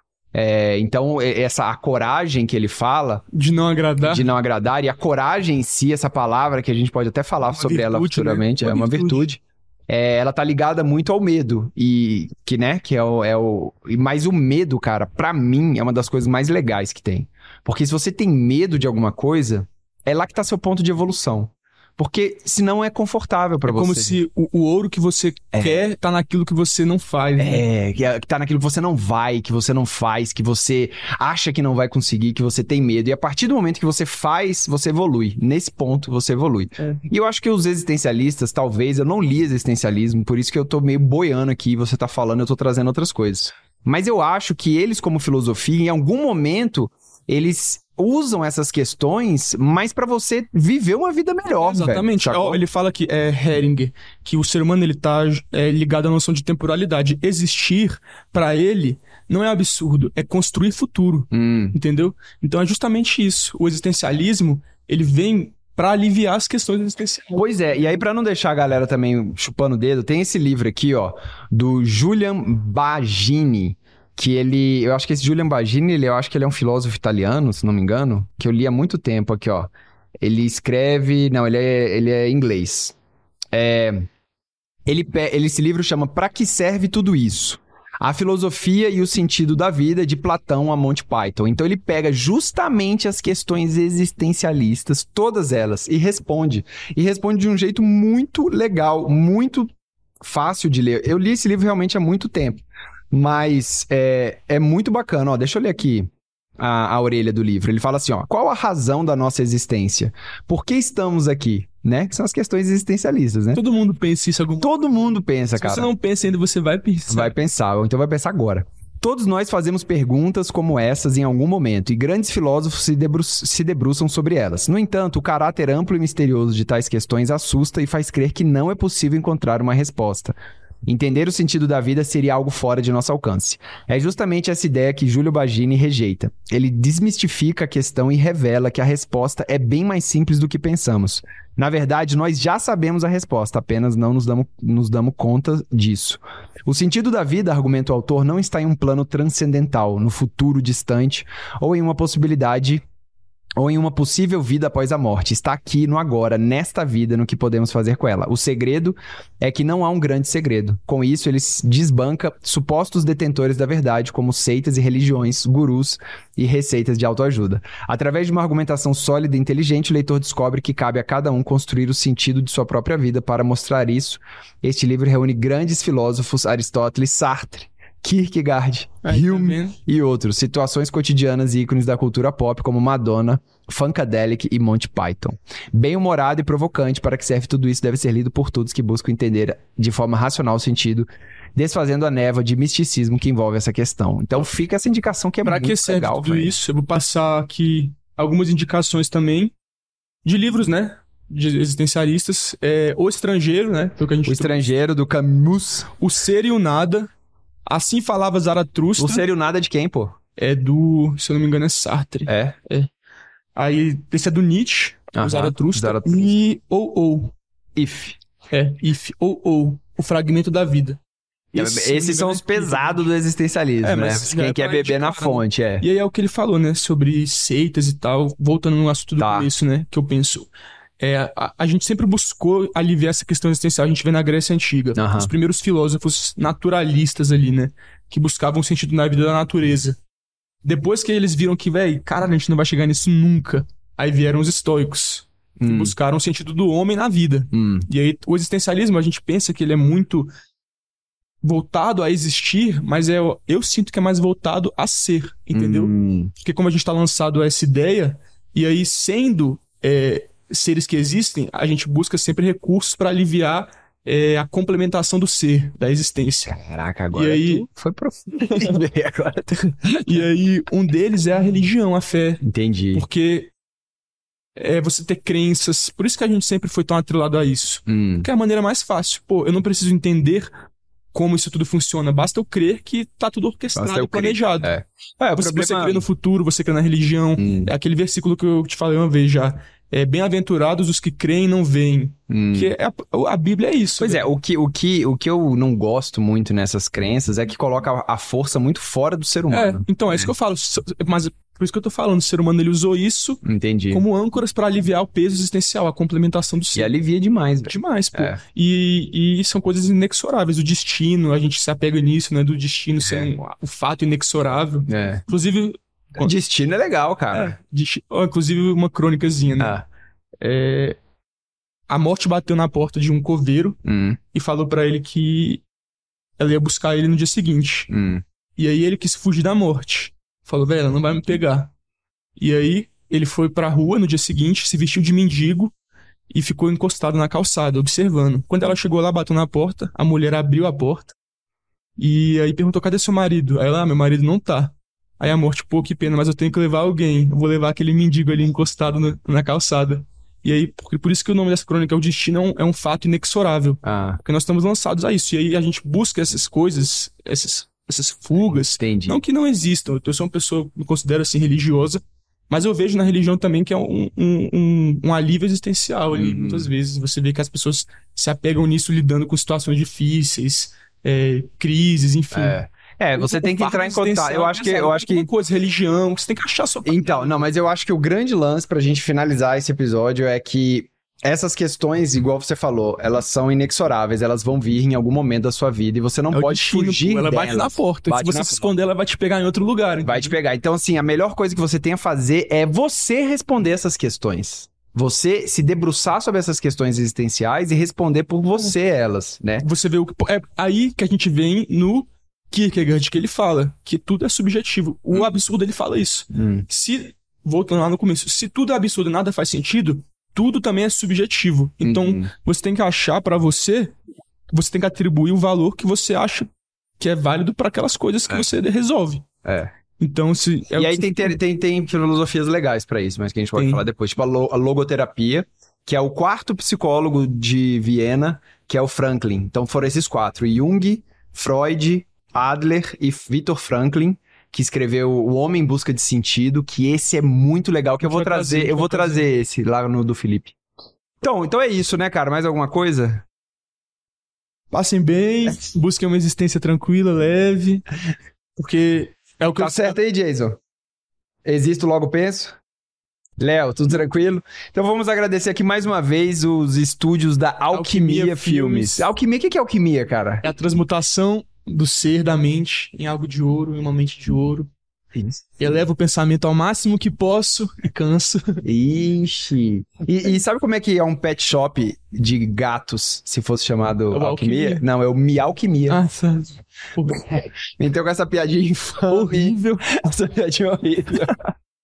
É, então, essa a coragem que ele fala De não agradar. de não agradar, e a coragem em si, essa palavra que a gente pode até falar Uma sobre ela virtude, né? futuramente, Uma é uma virtude. virtude. É, ela tá ligada muito ao medo. E que, né, que é o. É o mas o medo, cara, pra mim, é uma das coisas mais legais que tem. Porque se você tem medo de alguma coisa, é lá que tá seu ponto de evolução. Porque senão é confortável pra É você. como se o, o ouro que você É. quer tá naquilo que você não faz. né? É, que, é- que tá naquilo que você não vai, que você não faz, que você acha que não vai conseguir, que você tem medo. E a partir do momento que você faz, você evolui. Nesse ponto, você evolui. É. E eu acho que os existencialistas, talvez, eu não li existencialismo, por isso que eu tô meio boiando aqui, você tá falando, eu tô trazendo outras coisas. Mas eu acho que eles, como filosofia, em algum momento, eles usam essas questões, mas pra você viver uma vida melhor, velho, Exatamente. Ó, ele fala que é Heringer, que o ser humano ele tá é, ligado à noção de temporalidade. Existir pra ele não é absurdo, é construir futuro, Hum, entendeu? Então é justamente isso. O existencialismo, ele vem pra aliviar as questões existenciais. Pois é, e aí pra não deixar a galera também chupando o dedo, tem esse livro aqui, ó, do Julian Bagini, que ele, eu acho que esse Julian Bagini, ele, eu acho que ele é um filósofo italiano, se não me engano, que eu li há muito tempo aqui, ó. Ele escreve, não, ele é, ele é inglês. É, ele, ele, esse livro chama Pra que serve tudo isso? A filosofia e o sentido da vida de Platão a Monty Python. Então ele pega justamente as questões existencialistas, todas elas, e responde. E responde de um jeito muito legal, muito fácil de ler. Eu li esse livro realmente há muito tempo, mas é, é muito bacana. Ó, deixa eu ler aqui a, a orelha do livro. Ele fala assim: ó, qual a razão da nossa existência? Por que estamos aqui? Né? Que são as questões existencialistas, né? Todo mundo pensa isso algum Todo mundo pensa, Se cara. você não pensa ainda, você vai pensar. Vai pensar, ou então vai pensar agora. Todos nós fazemos perguntas como essas em algum momento, e grandes filósofos se, debru- se debruçam sobre elas. No entanto, o caráter amplo e misterioso de tais questões assusta e faz crer que não é possível encontrar uma resposta. Entender o sentido da vida seria algo fora de nosso alcance. É justamente essa ideia que Júlio Bagini rejeita. Ele desmistifica a questão e revela que a resposta é bem mais simples do que pensamos. Na verdade, nós já sabemos a resposta, apenas não nos damos, nos damos conta disso. O sentido da vida, argumenta o autor, não está em um plano transcendental, no futuro distante, ou em uma possibilidade ou em uma possível vida após a morte. Está aqui no agora, nesta vida, no que podemos fazer com ela. O segredo é que não há um grande segredo. Com isso, ele desbanca supostos detentores da verdade, como seitas e religiões, gurus e receitas de autoajuda. Através de uma argumentação sólida e inteligente, o leitor descobre que cabe a cada um construir o sentido de sua própria vida. Para mostrar isso, este livro reúne grandes filósofos, Aristóteles, Sartre, Kierkegaard, tá Hume e outros, situações cotidianas e ícones da cultura pop como Madonna, Funkadelic e Monty Python. Bem humorado e provocante, para que serve tudo isso deve ser lido por todos que buscam entender de forma racional o sentido, desfazendo a névoa de misticismo que envolve essa questão. Então fica essa indicação que é Pra muito que serve legal, tudo velho. isso? Eu vou passar aqui algumas indicações também de livros, né? De existencialistas. É, o Estrangeiro, né? O Estrangeiro, do Camus. O Ser e o Nada. Assim falava Zaratustra. O Sério Nada de quem, pô? É do, se eu não me engano, é Sartre. É. Aí, esse é do Nietzsche, Aham, o Zaratustra. Zaratustra. E ou ou. If. É, if ou ou. O fragmento da vida. Esse, se eu não me Esses são os é pesados do existencialismo, É, né? Quem é quer beber na fonte, é. E aí é o que ele falou, né? Sobre seitas e tal. Voltando no assunto do Tá. começo, né? Que eu penso. É, a, a gente sempre buscou aliviar essa questão existencial. A gente vê na Grécia Antiga. Aham. Os primeiros filósofos naturalistas ali, né? Que buscavam sentido na vida da natureza. Depois que eles viram que, velho, cara, a gente não vai chegar nisso nunca. Aí vieram os estoicos. Que Hum, buscaram o sentido do homem na vida. hum. E aí, o existencialismo, a gente pensa que ele é muito voltado a existir, mas é, eu sinto que é mais voltado a ser, entendeu? Hum, Porque como a gente está lançado a essa ideia, e aí sendo é, seres que existem, a gente busca sempre recursos para aliviar é, a complementação do ser, da existência. caraca, agora E aí- tu foi profundo. E aí um deles é a religião, a fé. Entendi. Porque é você ter crenças. Por isso que a gente sempre foi tão atrelado a isso. Hum, Porque é a maneira mais fácil. Pô, eu não preciso entender como isso tudo funciona. Basta eu crer que tá tudo orquestrado e planejado. É. É, o Você, você problema... crê no futuro, você crê na religião. Hum, É aquele versículo que eu te falei uma vez já. É bem-aventurados os que creem e não veem. hum. Que é a, a Bíblia é isso. Pois é, velho. o que, o, que, o que eu não gosto muito nessas crenças é que coloca a- a força muito fora do ser É, humano. então é isso que eu falo. Mas por isso que eu tô falando. O ser humano ele usou isso Entendi. como âncoras para aliviar o peso existencial, a complementação do E ser. alivia demais, velho. Demais, pô. É. E, e são coisas inexoráveis. O destino, a gente se apega nisso, né? Do destino ser É. um, o fato inexorável. É. Inclusive, Destino é legal, cara. é, ó, inclusive uma crônicazinha, né? Ah. É, a morte bateu na porta de um coveiro Hum, e falou pra ele que ela ia buscar ele no dia seguinte. hum. E aí ele quis fugir da morte. Falou, velho, ela não vai me pegar. E aí ele foi pra rua no dia seguinte, se vestiu de mendigo e ficou encostado na calçada, observando. Quando ela chegou lá, bateu na porta, a mulher abriu a porta e aí perguntou: cadê seu marido? Aí ela, ah, meu marido não tá. Aí a morte, pô, que pena, mas eu tenho que levar alguém. Eu vou levar aquele mendigo ali encostado na, na calçada. E aí, por, por isso que o nome dessa crônica é O Destino, é um, é um fato inexorável. Ah, Porque nós estamos lançados a isso. E aí a gente busca essas coisas, essas, essas fugas. entendi. Não que não existam. Eu sou uma pessoa, me considero assim, religiosa. Mas eu vejo na religião também que é um, um, um, um alívio existencial ali. Uhum. Muitas vezes você vê que as pessoas se apegam nisso lidando com situações difíceis, é, crises, enfim. É. É, você O tem que entrar em contato. Eu acho que, eu acho que coisa, religião, você tem que achar sua Então, não, mas eu acho que o grande lance pra gente finalizar esse episódio é que essas questões, igual você falou, elas são inexoráveis, elas vão vir em algum momento da sua vida e você não É pode destino, fugir pô, Ela bate delas. na porta. Bate se você se esconder, ela vai te pegar em outro lugar. Vai te entendeu? pegar. Então, assim, a melhor coisa que você tem a fazer é você responder essas questões. Você se debruçar sobre essas questões existenciais e responder por você elas, né? Você vê o que. É aí que a gente vem no Kierkegaard, que ele fala que tudo é subjetivo. O absurdo ele fala isso. Hum, Se, voltando lá no começo, se tudo é absurdo e nada faz sentido, tudo também é subjetivo. Então, uhum. você tem que achar pra você, você tem que atribuir o valor que você acha que é válido pra aquelas coisas que É. você resolve. É. Então, se. é e aí tem, falou. tem, tem filosofias legais pra isso, mas que a gente pode Tem. falar depois. Tipo a, lo- a logoterapia, que é o quarto psicólogo de Viena, que é o Franklin. Então foram esses quatro: Jung, Freud, Adler e Viktor Franklin, que escreveu O Homem em Busca de Sentido, que esse é muito legal, que eu vou trazer, eu vou trazer. esse lá no do Felipe. Então, então é isso, né, cara? Mais alguma coisa? Passem bem, busquem uma existência tranquila, leve. Porque é o que Tá eu certo aí, Jason? Existo, logo penso? Léo, tudo tranquilo? Então vamos agradecer aqui mais uma vez os estúdios da Alquimia, Alquimia Filmes. Filmes. Alquimia, o que que é alquimia, cara? É a transmutação do ser, da mente, em algo de ouro, em uma mente de ouro. Elevo o pensamento ao máximo que posso e canso. Ixi. E, e sabe como é que é um pet shop de gatos, se fosse chamado É alquimia? Alquimia. Não, é o Mialquimia. Ah, sabe? Pô, Então com essa piadinha infame. horrível. Essa piadinha horrível.